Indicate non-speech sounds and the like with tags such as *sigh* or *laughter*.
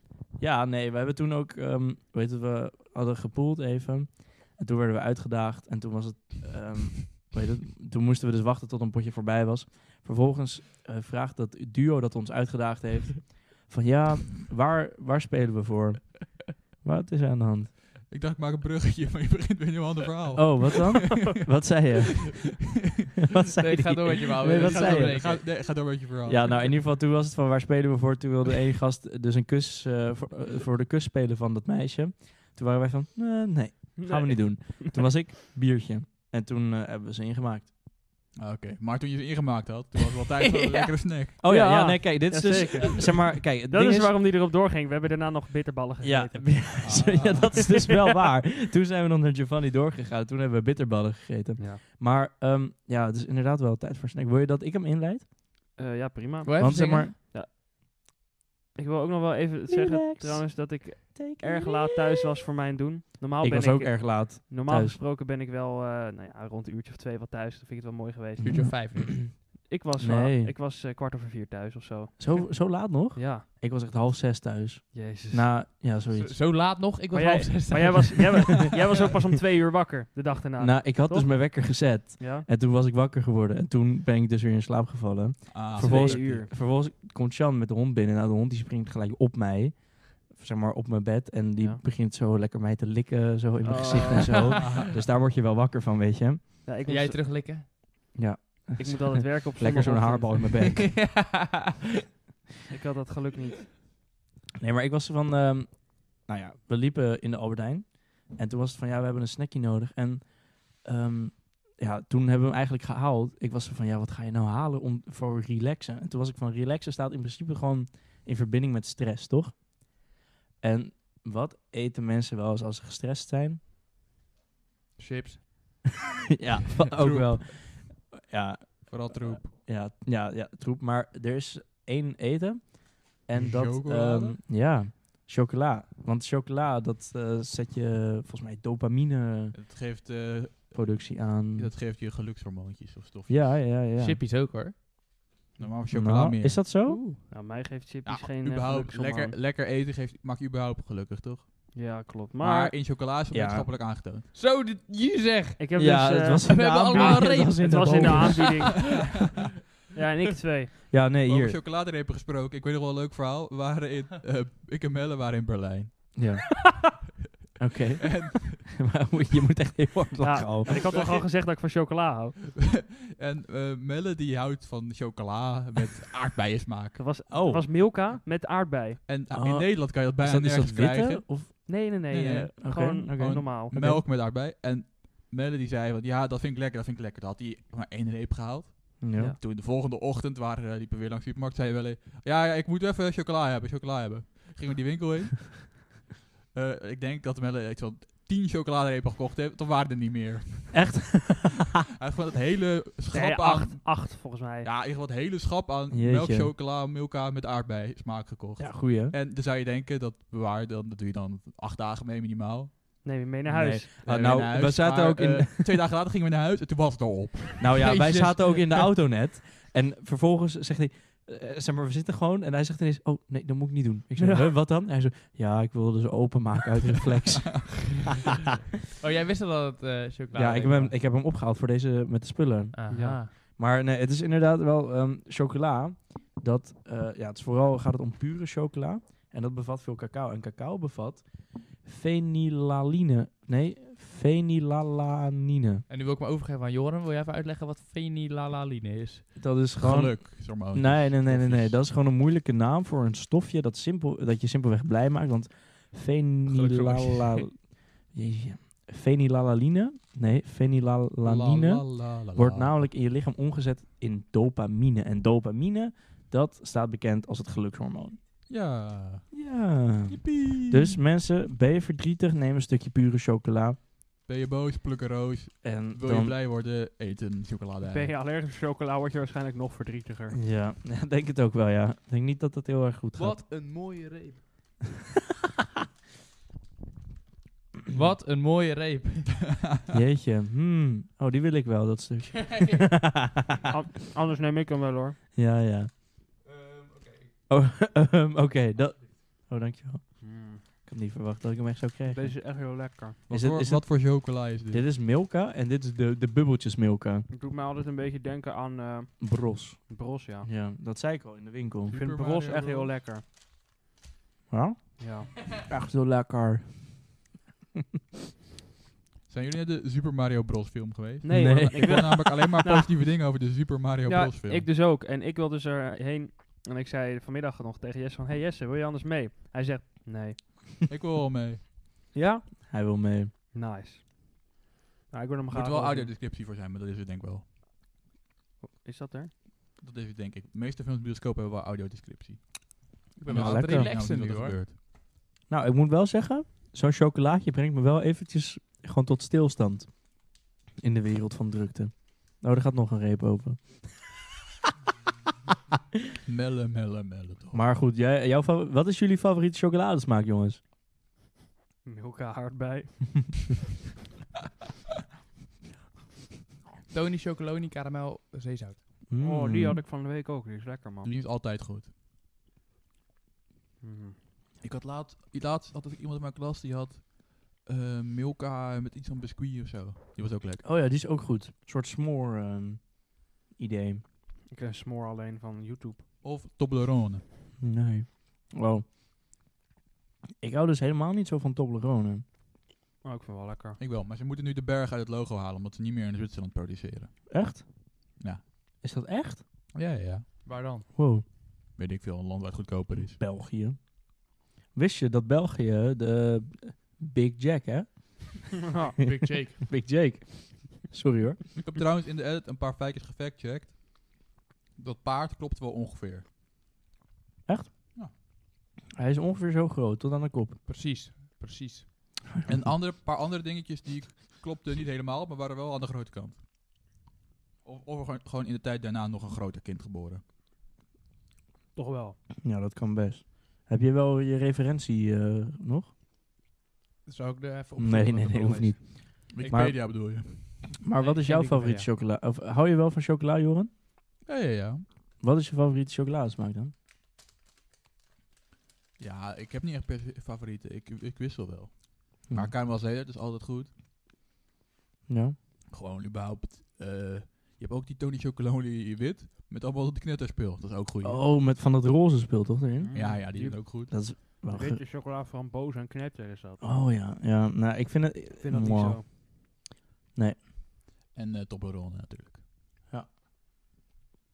ja, nee, we hebben toen ook, ehm weet je, we hadden gepoeld even. En toen werden we uitgedaagd. En toen was het, ehm, *laughs* weet je, toen moesten we dus wachten tot een potje voorbij was. Vervolgens eh, vraagt dat duo dat ons uitgedaagd heeft, van ja, waar, waar spelen we voor? Wat is er aan de hand? Ik dacht, ik maak een bruggetje, maar je begint weer een heel ander verhaal. Oh, wat dan? wat *laughs* zei je? wat zei Nee, ga die? door met je verhaal. Nee, We wat gaan zei je? doorbreken. Ga, nee, ga door met je verhaal. Ja, nou in ieder geval toen was het van waar spelen we voor? Toen wilde één gast dus een kus eh, voor, eh, voor de kus spelen van dat meisje. Toen waren wij van, eh, nee, gaan we niet doen. Toen was ik biertje. En toen eh, hebben we ze ingemaakt. Ah, Oké, maar toen je ze ingemaakt had, toen was het wel tijd voor een Ja. lekkere snack. Oh *laughs* ja, Ja. ja, nee, kijk, dit is Ja, dus, zeker. eh, zeg maar, kijk, het Dat ding is waarom die erop doorging. We hebben daarna nog bitterballen Ja, gegeten. zo, Ah. ja, dat is dus *laughs* wel waar. Toen zijn we nog naar Giovanni doorgegaan. Toen hebben we *laughs* bitterballen gegeten. Ja. Maar ehm, ja, het is inderdaad wel tijd voor snack. Wil je dat ik hem inleid? Eh, ja, prima. Wil je even Want zeg zingen? maar, Ik wil ook nog wel even zeggen Relax. trouwens dat ik erg laat thuis was voor mijn doen. Normaal ik ben was ik, ook erg laat. Normaal thuis. gesproken ben ik wel eh, nou ja, rond een uurtje of twee wel thuis. Dat vind ik het wel mooi geweest. Uurtje of vijf. uur. Mm. Ik was, Nee. wel- ik was eh, kwart over vier thuis of zo. Zo, zo laat nog? Ja, Ik was echt half zes thuis. jezus. Na, ja, Zo, zoiets. zo laat nog? Ik was Maar jij- half zes. maar jij was, jij, wa- *laughs* jij was ook pas om twee uur wakker de dag daarna. Nou, ik had dus Toch? mijn wekker gezet. ja? En toen was ik wakker geworden. En toen ben ik dus weer in slaap gevallen. Ah, Vervolgens- oké. uur. Vervolgens komt Sjan met de hond binnen. Nou, de hond die springt gelijk op mij. Zeg maar op mijn bed. En die Ja. begint zo lekker mij te likken. Zo in mijn Oh. gezicht en *laughs* zo. Dus daar word je wel wakker van, weet je. Ja, ik, Wil jij moet, *laughs* teruglikken? Ja. ik moet altijd werken op *laughs* Lekker zo'n zondagochtend. haarbal *laughs* in mijn bek. Ik had dat geluk niet. Nee, maar ik was van... ehm, nou ja, we liepen in de Albert Heijn. En toen was het van, ja, we hebben een snackie nodig. En ehm, ja, toen hebben we hem eigenlijk gehaald. Ik was van, ja, wat ga je nou halen om, voor relaxen? En toen was ik van, relaxen staat in principe gewoon in verbinding met stress, toch? En wat eten mensen wel eens als ze gestrest zijn? Chips. ja, *laughs* ook wel. Ja, Vooral troep. ja, ja, ja, troep. Maar er is één eten. En dat... Chocolade? ehm, ja, chocola. Want chocola, dat eh, zet je volgens mij dopamine Dat geeft, eh, productie aan. dat geeft je gelukshormoontjes of stofjes. Hm. Ja, ja, ja. Chippies ook hoor. Normaal Nou, chocola meer. Is dat zo? Oeh. Nou, mij geeft Ja, chippies geen eh, überhaupt, gelukshormoon. lekker, lekker eten geeft, maakt überhaupt gelukkig, toch? Ja, klopt. Maar, Maar, in chocola is het Ja. wetenschappelijk aangetoond. Zo, dit, je zeg. *laughs* ik heb ja, dus... eh, het was we in de Oh, hebben aanbieding. allemaal Het reep. was in het de was in de boven. aanbieding. *laughs* ja, en ik twee. Ja, nee, Over hier. chocoladerepen gesproken, ik weet nog wel een leuk verhaal. We waren *laughs* in, eh, ik en Melle waren in Berlijn. Ja. *laughs* Oké. *laughs* En, *laughs* Maar moet- je moet echt heel hard lachen Ja, al. en ik had toch al gezegd dat ik van chocola hou. en eh, Melle die houdt van chocola met *laughs* aardbeien smaak. Dat was, Oh. was Milka met aardbei. En ah, Oh. in Nederland kan je dat Is bijna dat, is dat nergens witte? krijgen. Of, Nee, nee, nee. Nee, eh, nee. Oké, Gewoon, oké. gewoon normaal. Melk met aardbei. En Melle die zei van, ja, dat vind ik lekker, dat vind ik lekker. Dat had hij maar één reep gehaald. ja. Ja. Toen de volgende ochtend waren eh, liepen we weer langs de supermarkt. Zei wel, ja, ja, ik moet even chocola hebben, chocola hebben. Gingen we die winkel *laughs* in. Eh, ik denk dat Melle iets van tien chocoladerepen gekocht heeft. Dan waren er niet meer. Echt? *laughs* Hij had gewoon het hele schap Nee, aan... acht, acht volgens mij. Ja, in ieder geval het hele schap aan Jeetje. melk, chocola, milka met aardbei smaak gekocht. Ja, goeie. hè? En dan zou je denken, dat bewaar je dan, dat doe je dan acht dagen mee minimaal. Neem je mee naar huis. Ah, Eh, nou, naar huis, we zaten maar, ook in- eh, twee dagen later gingen we naar huis en toen was het al op. Nou ja, wij Jezus. zaten ook in de auto net. En vervolgens zegt hij, eh, zeg maar, we zitten gewoon. En hij zegt ineens, oh nee, dat moet ik niet doen. Ik zeg, Ja. "Huh, wat dan? Hij zegt, ja, ik wilde ze openmaken uit reflex. Oh, jij wist al dat het eh, chocolade ja, ik heb, hem, ik heb hem opgehaald voor deze met de spullen. Aha. Ja. Maar nee, het is inderdaad wel ehm, chocola. Dat, eh, ja, het is vooral gaat het om pure chocola. En dat bevat veel cacao. En cacao bevat fenilaline. Nee, fenilalanine. En nu wil ik me overgeven aan Joren. Wil jij even uitleggen wat fenilalaline is? Dat is gewoon Geluk, zo'n moment. Nee, nee, nee, nee, nee. Stofjes. Dat is gewoon een moeilijke naam voor een stofje dat, simpel, dat je simpelweg blij maakt. Want fenilala... *laughs* Jeetje. fenilalaline, nee, fenilalanine La, la, la, la, wordt la. namelijk in je lichaam omgezet in dopamine. En dopamine, dat staat bekend als het gelukshormoon. Ja. Ja. Jippie. Dus mensen, ben je verdrietig, neem een stukje pure chocola. Ben je boos, pluk een roos. En Wil je dan... blij worden, eet een chocolade. Ben je allergisch voor chocola, word je waarschijnlijk nog verdrietiger. Ja, *laughs* ja, denk het ook wel, ja. Ik denk niet dat dat heel erg goed gaat. een mooie reep. wat een mooie reep. Jeetje. Hmm. Oh, die wil ik wel, dat stuk. Anders neem ik hem wel hoor. *laughs* Ja, ja. *laughs* Oh, ehm, oké. dat... Oh, dankjewel. Ik had niet verwacht dat ik hem echt zou krijgen. Hmm. Deze is echt heel lekker. Wat, Is het- voor, is wat voor chocola is dit? Dit is Milka en dit is de, de bubbeltjes Milka. Het doet mij altijd een beetje denken aan eh, Bros. bros, ja. Ja, dat zei ik al in de winkel. Ik Super vind bros Mario echt heel Bros. lekker. Ja? Ja. Echt zo lekker. Zijn jullie naar de Super Mario Bros film geweest? Nee, Nee. hoor, Ik ik hoor wil... namelijk alleen *laughs* maar Nou. positieve dingen over de Super Mario Ja, Bros film. ik dus ook. En ik wil dus erheen. En ik zei vanmiddag nog tegen Jesse van... Hey Jesse, wil je anders mee? Hij zegt, nee. ik wil wel mee. Ja? Hij wil mee. Nice. Nou, ik wil hem Er graag... moet wel ook doen. audiodescriptie voor zijn, maar dat is het denk ik wel. Is dat er? Dat is het denk ik. De meeste films in de bioscoop hebben wel audiodescriptie. Ik ben Ja, wel aan het lekker. relaxen Nou, nu wat er hoor. gebeurt. Nou, ik moet wel zeggen, zo'n chocolaatje brengt me wel eventjes gewoon tot stilstand. In de wereld van drukte. Oh, er gaat nog een reep open. Melle, melle, melle. Toch. Maar goed, jij, jouw fa- wat is jullie favoriete chocoladesmaak, jongens? Milka aardbei. *laughs* Tony Chocoloni, karamel, zeezout. Oh, die Mm. had ik van de week ook. Die is lekker, man. Hmm. Die is altijd goed. Mhm. Ik had laatst, laatst had ik iemand in mijn klas die had eh, Milka met iets van biscuit of zo. Die was ook lekker. Oh ja, die is ook goed. Een soort smoor ehm, idee. Ik ken Smoor alleen van YouTube. Of Toblerone. Nee. Wow. Ik hou dus helemaal niet zo van Toblerone. Oh, ik vind het wel *laughs* lekker. Ik wel, maar ze moeten nu de berg uit het logo halen, omdat ze niet meer in Zwitserland produceren. Echt? Ja. Is dat echt? Oh, Ja, ja, ja. Waar dan? Wow. Weet ik veel, een land waar het goedkoper is. België. Wist je dat België de eh, Big Jack, hè? Big Jake. *laughs* Big Jake. Sorry hoor. Ik heb trouwens in de edit een paar feitjes gefactcheckt. Dat paard klopt wel ongeveer. Hij is ongeveer zo groot, tot aan de kop. Precies, precies. *laughs* En andere, paar andere dingetjes die klopten niet helemaal, maar waren wel aan de grote kant. Of, of gewoon- gewoon in de tijd daarna nog een groter kind geboren. Toch wel. Ja, dat kan best. Heb je wel je referentie eh, nog? Zou ik er even op Nee, nee, nee, hoeft niet. Wikipedia bedoel je? Maar wat ik is ken jouw die wel, favoriete ja. chocola? Of hou je wel van chocola, Joren? Ja, ja, ja. Wat is je favoriete chocoladesmaak dan? Ja, ik heb niet echt per se favorieten. Ik, ik wissel wel. Hm. Maar Kamer was Zeedert is altijd goed. Ja. Gewoon überhaupt. eh, je hebt ook die Tony Chocolonely wit. Met allemaal de knetterspeel. Dat is ook goed. Oh, met van dat roze speelt toch erin? Ja, ja, die is ook goed. Dat is wel Een ge- beetje chocola van boos en knepter is dat. Oh ja, ja. Nou, ik vind het... Ik vind dat niet Mwah. zo. En eh Toblerone natuurlijk.